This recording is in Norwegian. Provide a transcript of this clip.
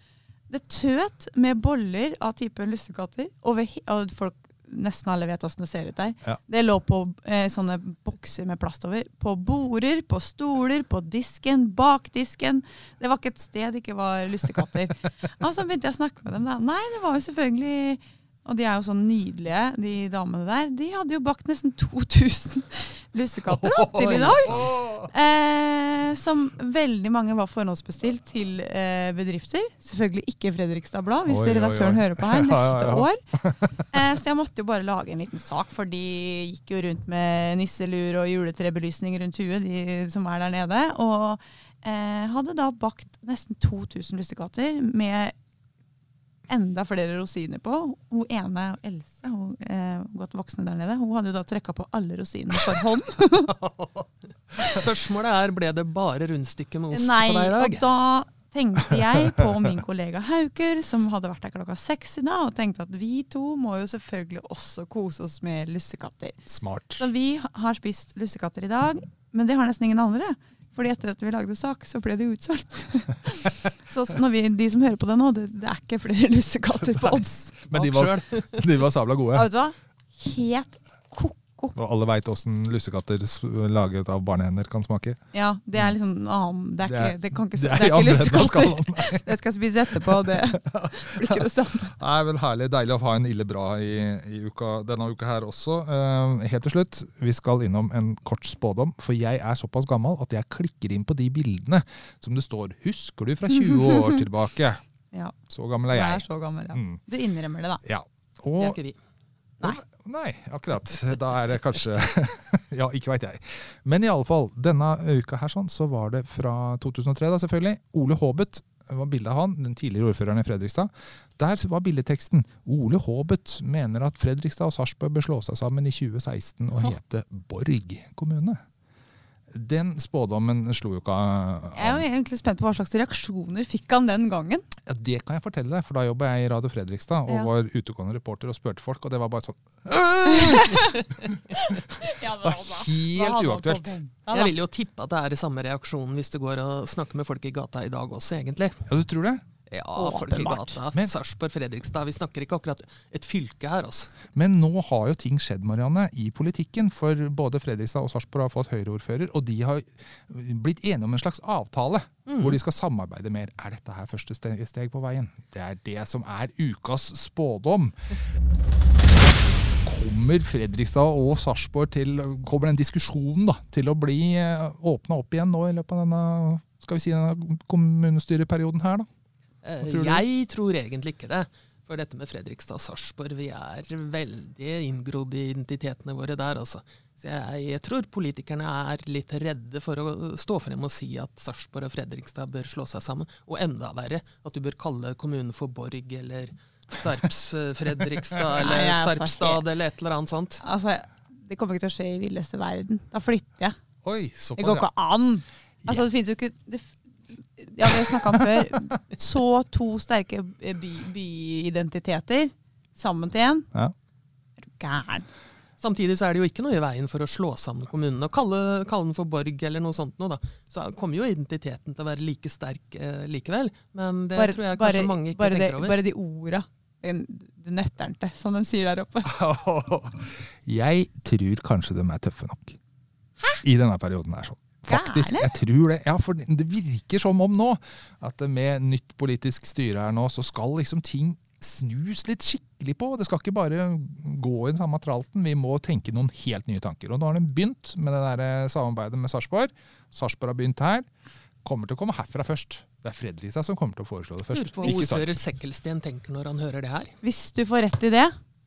Det tøt med boller av type lussekatter. Og folk, nesten alle vet åssen det ser ut der. Ja. Det lå på eh, sånne bokser med plast over. På border, på stoler, på disken, bak disken. Det var ikke et sted det ikke var lussekatter. og så begynte jeg å snakke med dem. da. Nei, det var jo selvfølgelig Og de er jo så nydelige, de damene der. De hadde jo bakt nesten 2000 lussekatter da, til i dag. Eh, som veldig mange var forhåndsbestilt til eh, bedrifter. Selvfølgelig ikke Fredrikstad Blad, hvis Oi, oi, redaktøren oi. hører på her neste år. Eh, så jeg måtte jo bare lage en liten sak, for de gikk jo rundt med nisselur og juletrebelysning rundt huet, de som er der nede. Og eh, hadde da bakt nesten 2000 lussekatter med enda flere rosiner på. Hun ene, Else, hun eh, godt voksne der nede, hun hadde jo da trekka på alle rosinene for hånd. Spørsmålet er, ble det bare rundstykke med ost Nei, på deg i dag? og da tenkte jeg på min kollega Hauker, som hadde vært der klokka seks i dag, og tenkte at vi to må jo selvfølgelig også kose oss med lussekatter. Smart. Så vi har spist lussekatter i dag, men det har nesten ingen andre. Fordi etter at vi lagde sak, så ble det utsolgt. så når vi, de som hører på det nå, det, det er ikke flere lussekatter på oss. Men de var, de var sabla Ja, gode. vet du hva? Helt ko-ko. Og alle veit åssen lussekatter laget av barnehender kan smake. Ja, det er liksom annen, det, er er- ikke, det, kan ikke, det det er er ikke lussekatter. Det skal jeg spise etterpå, og det blir ikke det samme. Det er vel herlig. Deilig å ha en ille bra i, i uka, denne uka her også. Uh, helt til slutt, vi skal innom en kort spådom. For jeg er såpass gammel at jeg klikker inn på de bildene som det står 'Husker du fra 20 år tilbake'? Ja, Så gammel er jeg. jeg. så gammel, ja. Mm, Du innrømmer det, da. ja. Det er Og ikke vi. Nei. Nei, akkurat. Da er det kanskje Ja, ikke veit jeg. Men i alle fall, denne uka her sånn, så var det fra 2003, da selvfølgelig. Ole Haabet var bildet av han, den tidligere ordføreren i Fredrikstad. Der var bildeteksten 'Ole Haabet mener at Fredrikstad og Sarpsborg bør slå seg sammen i 2016 og hete Borg kommune'. Den spådommen slo jo ikke av. Jeg er jo egentlig spent på hva slags reaksjoner fikk han den gangen. Ja, Det kan jeg fortelle deg, for da jobba jeg i Radio Fredrikstad og Ja. var utegående reporter og spurte folk, og det var bare sånn Ja, det var helt uaktuelt. Jeg vil jo tippe at det er i samme reaksjon hvis du går og snakker med folk i gata i dag også, egentlig. Ja, du tror det? Ja, folk i gata. Men- Sarpsborg, Fredrikstad. Vi snakker ikke akkurat et fylke her, altså. Men nå har jo ting skjedd, Marianne, i politikken. For både Fredrikstad og Sarpsborg har fått Høyre-ordfører, og de har blitt enige om en slags avtale hvor de skal samarbeide mer. Er dette her første steg på veien? Det er det som er ukas spådom. Kommer Fredrikstad og Sarpsborg til Kommer den diskusjonen da, til å bli åpna opp igjen nå i løpet av denne skal vi si denne kommunestyreperioden her, da? Eh, tror? Jeg tror egentlig ikke det. For dette med Fredrikstad og Sarpsborg, vi er veldig inngrodd i identitetene våre der, altså. Så jeg, jeg tror politikerne er litt redde for å stå frem og si at Sarpsborg og Fredrikstad bør slå seg sammen. Og enda verre, at du bør kalle kommunen for Borg eller Sarps-Fredrikstad eller jeg er Sarpstad eller et eller annet sånt. Altså, det kommer ikke til å skje i villeste verden. Da flytter jeg. Oi, Det såpass, går ikke an. Altså, det finnes jo ikke det, Ja, vi har snakka om før. Så to sterke by, byidentiteter sammen til én. Ja. Er du gæren? Samtidig så er det jo ikke noe i veien for å slå sammen kommunene. og Kalle, kalle den for Borg eller noe sånt noe, da. Så kommer jo identiteten til å være like sterk eh, likevel. Men det tror jeg kanskje mange ikke bare tenker det, over. Bare de orda. Den- Det nøtternte, som de sier der oppe. Jeg tror kanskje de er tøffe nok. I denne perioden her. sånn. Faktisk, jeg tror det. Ja, for det virker som om nå at med nytt politisk styre her nå, så skal liksom ting snus litt skikkelig på. Det skal ikke bare gå i den samme tralten. Vi må tenke noen helt nye tanker. Og nå har de begynt med det der eh, samarbeidet med Sarpsborg. Sarpsborg har begynt her. Kommer til å komme herfra først. Det er Fredrikstad som kommer til å foreslå det først. Lurer på hva ordfører Sekkelsten tenker når han hører det her. Hvis du får rett i det,